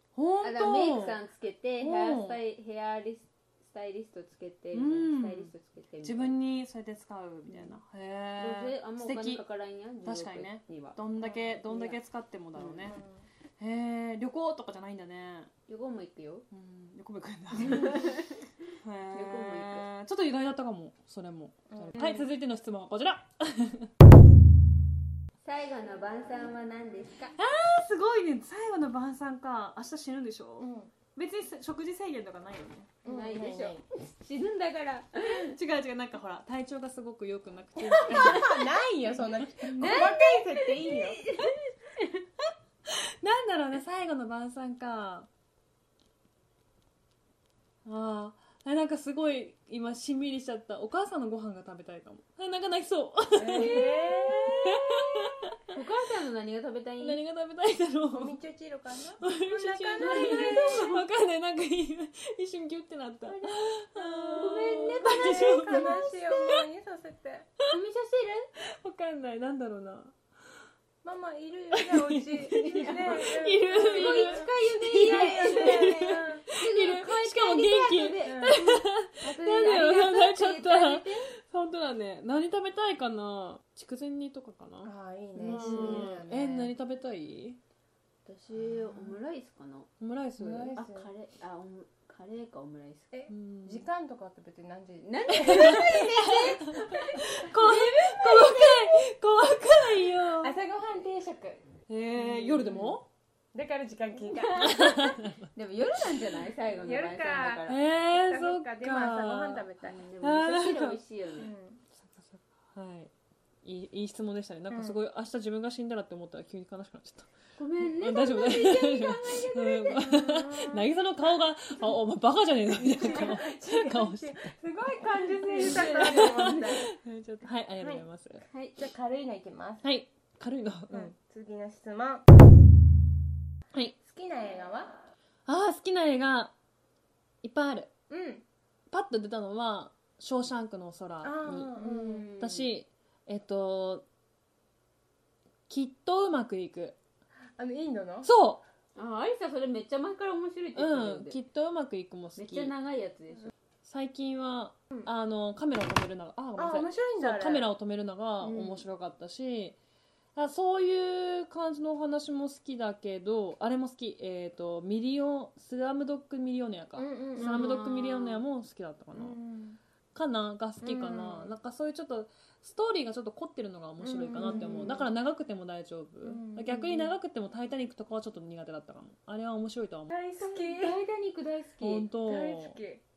ほあんだからとメイクさんつけてうんヘアスタイヘアリススタイリストつけてみたいなうんスタイリストつけてみ自たいな分にそうやって使うみたいな、どうへせえあんま素お金敵かからんやん確かにね10億にはどんだけどんだけ使ってもだろうね、へえ旅行とかじゃないんだね旅行も行くようん旅行も行くんだへえちょっと意外だったかもそれも、うんはい続いての質問はこちらあ最後の晩餐は何ですかすごいね最後の晩餐か明日死ぬでしょ、うん別に食事制限とかないよねうんないでしないょ死ぬんだから違う違うなんかほら体調がすごく良くなくてないよそんな細かい設定いいよなんだろうね最後の晩餐かああなんかすごい今しんみりしちゃったお母さんのご飯が食べたいかもあなんか泣きそうお母さんの何が食べたい何が食べたいだろうおみちょちろかなわかんない、なんかいい一瞬ギュってなった。ごめんね、大丈悲しい思いにさせてお味噌汁夫。わかんない、なんだろうな。ママいるよねお家ねえいる、すごい近いいよるよね ねいる、いる。しかも元気。うんなんだよちょっとなんかちょっ本当だね。何食べたいかな。筑前煮とかかな。ああいいねうん自由だねえ、何食べたい？私オムライスかなオムライス。オムライスあカレーあオムカカレーかオムライスかえうん時間とかって別に何時何こ細かい細かいよ朝ごはん定食えー、夜でもだから時間聞いた でも夜なんじゃない最後の晩餐だかえらー、そっかでも朝ごはん食べたい、でも味噌汁美味しいようねんはいいいいい質問でしたねなんかすごい、明日自分が死んだらって思ったら急に悲しくなっちゃっごめんた、ね大丈夫大丈夫うん 渚の顔が「あお前バカじゃねえの」みたいな顔顔してすごい感受性豊かな問題はいちょっとはいありがとうございますはい、 はいじゃあ軽いのいきます、軽いの、ううんん、次の質問好はいきな映画はああ好きな映画いっぱいあるうんパッと出たのは「ショーシャンクの空あに」ーうん私えっときっとうまくいくあのインドのそあアリサそれめっちゃ前から面白いってう言ってたうんんできっとうまくいくもめ好っきちゃ長いやつでしょ最近は、うんあのカメラを止めるのがあごめんあなさい面白いんだあそうれカメラを止めるのがうん面白かったし、あそういう感じのお話も好きだけどあれも好きえっ、とミリオンスラムドッグミリオネアか、うんうんうんスラムドッグミリオネアも好きだったかな、うんかなが好きかな、うんなんかそういうちょっとストーリーがちょっと凝ってるのが面白いかなって思う、うんだから長くても大丈夫、ん逆に長くても「タイタニック」とかはちょっと苦手だったかもあれは面白いとは思う大好ダイダニク大好き本当き大好き